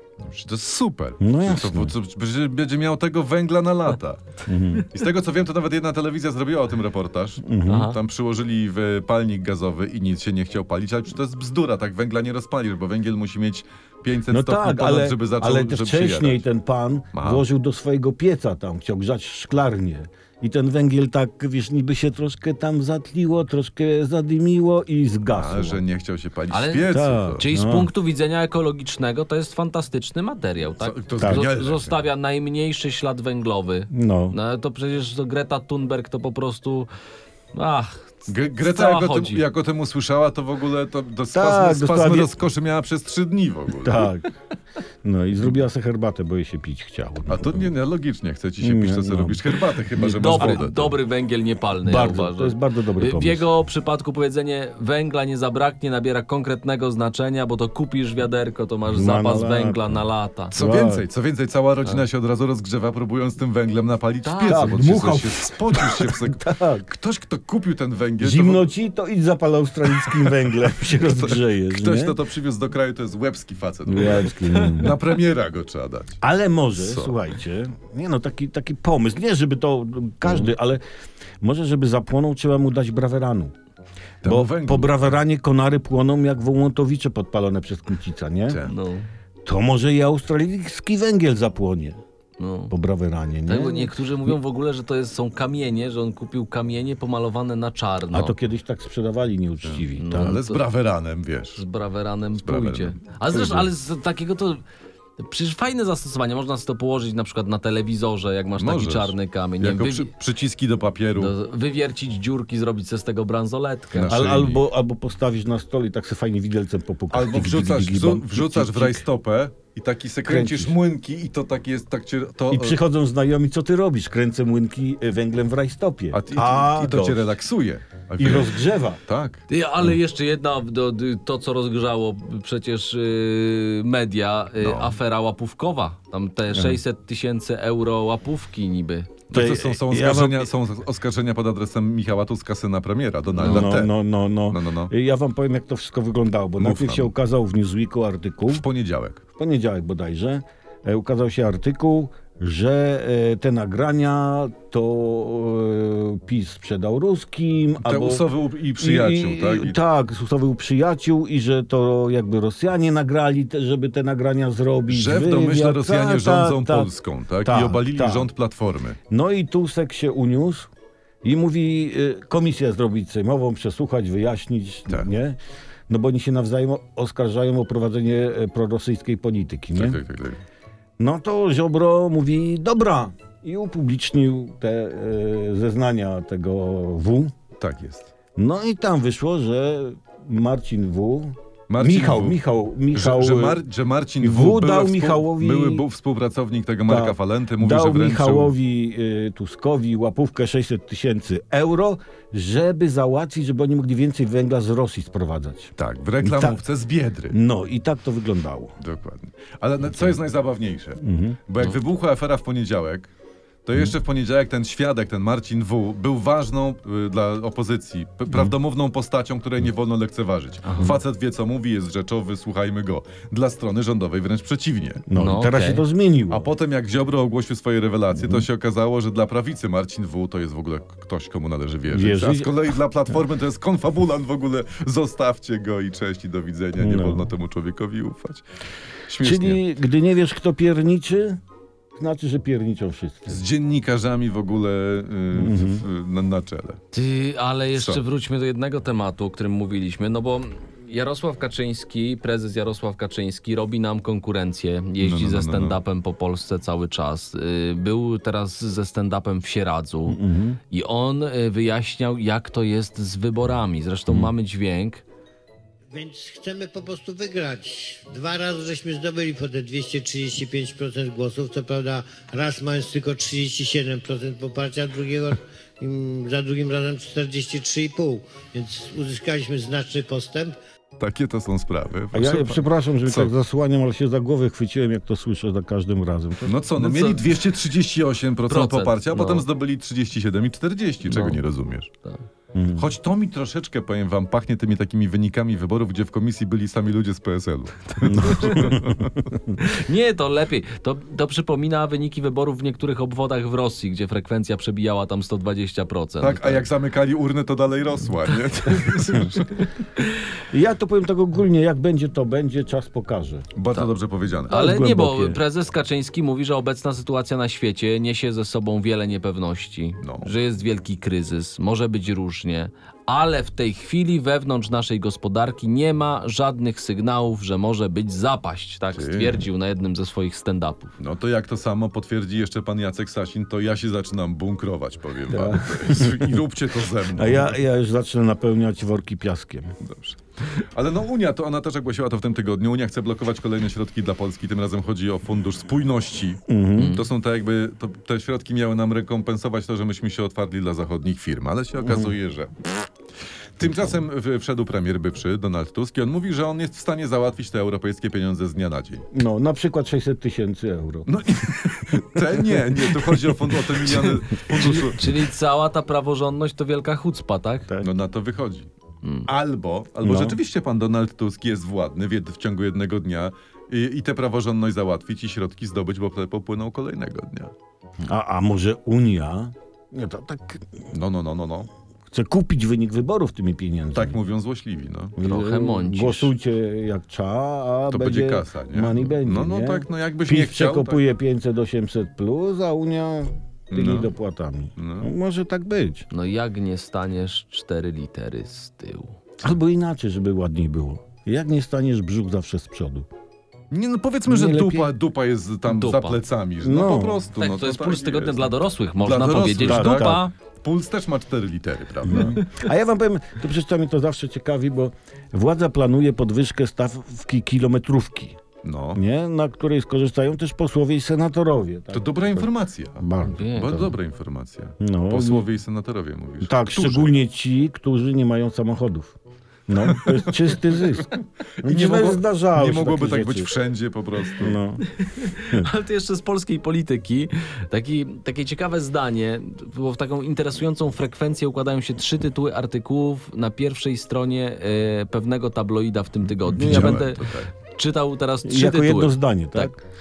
Przecież To jest super. No Przecież jasne. To, to, przecież będzie miał tego węgla na lata. Mhm. I z tego co wiem, to nawet jedna telewizja zrobiła o tym reportaż. Aha. Tam przyłożyli w palnik gazowy i nic się nie chciał palić, ale przecież to jest bzdura, tak węgla nie rozpalisz, bo węgiel musi mieć 500 No stopni tak, ponad, ale, żeby zaczął ale żeby wcześniej przyjarać. ten pan Aha. włożył do swojego pieca tam, chciał grzać szklarnię. I ten węgiel tak, wiesz, niby się troszkę tam zatliło, troszkę zadymiło i zgasł. A, że nie chciał się palić Ale- w piecu. Tak. to- Czyli z No. punktu widzenia ekologicznego to jest fantastyczny materiał, tak? Co- to Zo- genialne. Zostawia najmniejszy ślad węglowy. No. No ale to przecież to Greta Thunberg to po prostu... Ach, Gre- Greta, cała jak o, tym, chodzi. jak o tym usłyszała, to w ogóle to, to Tak, spazmy, spazmy dostała- rozkoszy miała przez trzy dni w ogóle. Tak. No i zrobiła sobie herbatę, bo jej się pić chciało. A to nie, nie logicznie, chce ci się Nie, pić to, co no. robisz herbatę, chyba że masz dobry, wodę. dobry węgiel niepalny, ja Bardzo, uważam. to jest bardzo dobry W pomysł. jego przypadku powiedzenie węgla nie zabraknie nabiera konkretnego znaczenia, bo to kupisz wiaderko, to masz Na- zapas na lata. węgla na lata. Co Wow. więcej, co więcej, cała rodzina się od razu rozgrzewa, próbując tym węglem napalić Tak. w piecu, Tak, bo dmuchał. się, się spocił się w sek... Tak. Ktoś, kto kupił ten węgiel, to w- Zimno ci, to idź zapal australijskim węglem, się rozgrzejesz, ktoś, nie? kto to przywiózł do kraju, to jest łebski facet. Jacki, no. Na premiera go trzeba dać. Ale może, Co? słuchajcie, nie no, taki, taki pomysł, nie żeby to każdy, ale może żeby zapłonął, trzeba mu dać braweranu. Temu Bo węglu. po braweranie konary płoną jak wołątowicze podpalone przez Kucica, nie? Tak. No, To może i australijski węgiel zapłonie no. po braweranie, nie? Tego niektórzy mówią w ogóle, że to jest, są kamienie, że on kupił kamienie pomalowane na czarno. A to kiedyś tak sprzedawali nieuczciwi. No. tak. Ale z to- braweranem, wiesz. z braweranem braweranem. pójdzie. A zresztą, ale z takiego to... Przecież fajne zastosowanie, można sobie to położyć na przykład na telewizorze, jak masz taki Możesz. czarny kamień. Nie Jako wiem, przy, wy... przyciski do papieru. do, wywiercić dziurki, zrobić sobie z tego bransoletkę. Na Al, szyjnik. albo, albo postawisz na stole i tak se fajnie widelcem popukać. Albo Dzik, dzik, wrzucasz, dzik, dzik, wrzu, bam, wrzucasz dzik, w dzik, dzik. rajstopę i taki se kręcisz, Kręcisz. młynki i to tak jest, tak cię... To, I przychodzą znajomi, co ty robisz? Kręcę młynki y, węglem w rajstopie. a, ty, I to dość. cię relaksuje. A I wiesz, rozgrzewa. Tak. Ty, ale jeszcze jedna, do, d- to co rozgrzało przecież yy, media, yy, No. afera łapówkowa. Tam te 600 tysięcy euro łapówki niby. To, Ty, to Znaczy, są, są, ja oskarżenia, są oskarżenia pod adresem Michała Tuska, syna premiera, Donalda no, T. no, no, no. No, no, no. Ja wam powiem, jak to wszystko wyglądało, bo Mów najpierw nam. się ukazał w Newsweeku artykuł, W poniedziałek. w poniedziałek bodajże, e, ukazał się artykuł, że e, te nagrania to e, PiS sprzedał ruskim, Te albo... usowy u- i przyjaciół, i, i, tak? I, tak, usowył przyjaciół i że to jakby Rosjanie nagrali, te, żeby te nagrania zrobić. że w domyśle wywiad, Rosjanie ta, ta, rządzą ta. Polską, tak? Tak, I obalili tak. rząd Platformy. No i Tusek się uniósł i mówi, y, komisję zrobić sejmową, przesłuchać, wyjaśnić, Tak. nie? No bo oni się nawzajem o- oskarżają o prowadzenie e, prorosyjskiej polityki, nie? Tak, tak, tak, tak. No to Ziobro mówi, dobra, i upublicznił te e, zeznania tego W. tak jest. No i tam wyszło, że Marcin W. Marcin Michał, W. Michał, Michał. że, że, e, Mar że Marcin W W. dał były współ- Michałowi- Były był współpracownik tego Marka Falenty, mówił, dał że wręczył... Michałowi y, Tuskowi łapówkę 600 tysięcy euro, żeby załatwić, żeby oni mogli więcej węgla z Rosji sprowadzać. Tak, w reklamówce z Biedry. No i tak to wyglądało. Dokładnie. Ale na- co jest najzabawniejsze? Bo jak wybuchła afera w poniedziałek, to jeszcze w poniedziałek ten świadek, ten Marcin W., był ważną y, dla opozycji, p- prawdomówną postacią, której nie wolno lekceważyć. Facet wie, co mówi, jest rzeczowy, słuchajmy go. Dla strony rządowej wręcz przeciwnie. No, No, i teraz okej. się to zmieniło. A potem jak Ziobro ogłosił swoje rewelacje, to się okazało, że dla prawicy Marcin W. to jest w ogóle ktoś, komu należy wierzyć. Wierzyć. A z kolei dla Platformy to jest konfabulant w ogóle. Zostawcie go i cześć i do widzenia. Nie No. wolno temu człowiekowi ufać. Śmiesznie. Czyli gdy nie wiesz, kto pierniczy, znaczy, że pierniczą wszyscy. z dziennikarzami w ogóle y, Mhm. w, na, na czele. Ty, ale jeszcze Co? wróćmy do jednego tematu, o którym mówiliśmy, no bo Jarosław Kaczyński, prezes Jarosław Kaczyński robi nam konkurencję. Jeździ No, no, no, ze no, no. stand-upem po Polsce cały czas. Y, Był teraz ze stand-upem w Sieradzu Mhm. i on y, wyjaśniał, jak to jest z wyborami. Zresztą Mhm. mamy dźwięk. Więc chcemy po prostu wygrać. Dwa razy żeśmy zdobyli po te 235% głosów. Co prawda raz mając tylko 37% poparcia, drugiego, im- za drugim razem 43,5%. Więc uzyskaliśmy znaczny postęp. Takie to są sprawy. A ja Proszę pa- przepraszam, że Co? tak zasłaniam, ale się za głowę chwyciłem, jak to słyszę za każdym razem. To- No co, no, No co? mieli 238% Procent, poparcia, a no. potem zdobyli 37 i 40, czego No. nie rozumiesz. Mhm. Tak. Choć to mi troszeczkę, powiem wam, pachnie tymi takimi wynikami wyborów, gdzie w komisji byli sami ludzie z PSL-u. Nie, to lepiej. To, to przypomina wyniki wyborów w niektórych obwodach w Rosji, gdzie frekwencja przebijała tam 120%. Tak, a jak zamykali urnę, to dalej rosła, nie? Ja to powiem tak ogólnie, jak będzie, to będzie, czas pokaże. Bardzo dobrze powiedziane. Ale nie, bo głębokie. prezes Kaczyński mówi, że obecna sytuacja na świecie niesie ze sobą wiele niepewności, No. że jest wielki kryzys, może być różnie, ale w tej chwili wewnątrz naszej gospodarki nie ma żadnych sygnałów, że może być zapaść, tak Ty. stwierdził na jednym ze swoich stand-upów. No to jak to samo potwierdzi jeszcze pan Jacek Sasin, to ja się zaczynam bunkrować, powiem wam. To jest- I róbcie to ze mną. A ja, ja już zacznę napełniać worki piaskiem. Dobrze. Ale no Unia, to ona też ogłosiła to w tym tygodniu. Unia chce blokować kolejne środki dla Polski. Tym razem chodzi o Fundusz Spójności. To są te jakby, to, te środki miały nam rekompensować to, że myśmy się otwarli dla zachodnich firm, ale się okazuje, że... Tymczasem w- wszedł premier bywszy, Donald Tusk, i on mówi, że on jest w stanie załatwić te europejskie pieniądze z dnia na dzień. No, na przykład 600 tysięcy euro. No i te nie, nie, tu chodzi o, fund, o te miliony funduszu. Czyli cała ta praworządność to wielka chucpa, tak? Tak. No na to wychodzi. Albo, albo Hmm. No. rzeczywiście pan Donald Tusk jest władny w, jed, w ciągu jednego dnia i, i tę praworządność załatwić i środki zdobyć, bo potem popłyną kolejnego dnia. A, a może Unia nie, to, tak, No, no, no, no, no. chce kupić wynik wyborów tymi pieniędzmi. Tak mówią złośliwi, no. I, Trochę e, mącisz. Głosujcie jak trzeba, a To będzie, będzie, kasa, nie? Money będzie, no, no nie? tak, no jakbyś nie PiS chciał. Tak. przekopuje 500 800 plus, a Unia tymi No. dopłatami. No. No, Może tak być. No jak nie staniesz cztery litery z tyłu? Albo inaczej, żeby ładniej było. Jak nie staniesz brzuch zawsze z przodu. Nie, no powiedzmy, że Nie lepiej? dupa, dupa jest tam Dupa. za plecami. Że, no, No. po prostu. Tak, no, to jest tak puls tygodnia jest. dla dorosłych, można dorosłych, powiedzieć. tak, Dupa. Puls też ma cztery litery, prawda? A ja wam powiem, to przecież to mnie to zawsze ciekawi, bo władza planuje podwyżkę stawki kilometrówki, No. nie? na której skorzystają też posłowie i senatorowie. Tak? To dobra informacja. Bardzo. Wie, Bardzo to- dobra informacja. No. Posłowie i senatorowie mówisz. Tak, Którzy? szczególnie ci, którzy nie mają samochodów. No, to jest czysty zysk. I nie, Źle mogło, zdarzało nie się mogłoby takie tak być rzeczy. wszędzie po prostu. No. Ale to jeszcze z polskiej polityki. Taki, takie ciekawe zdanie, bo w taką interesującą frekwencję układają się trzy tytuły artykułów na pierwszej stronie e, pewnego tabloida w tym tygodniu. Ja Widziałem będę to, tak. czytał teraz I trzy Jako jedno tytuły. zdanie, tak?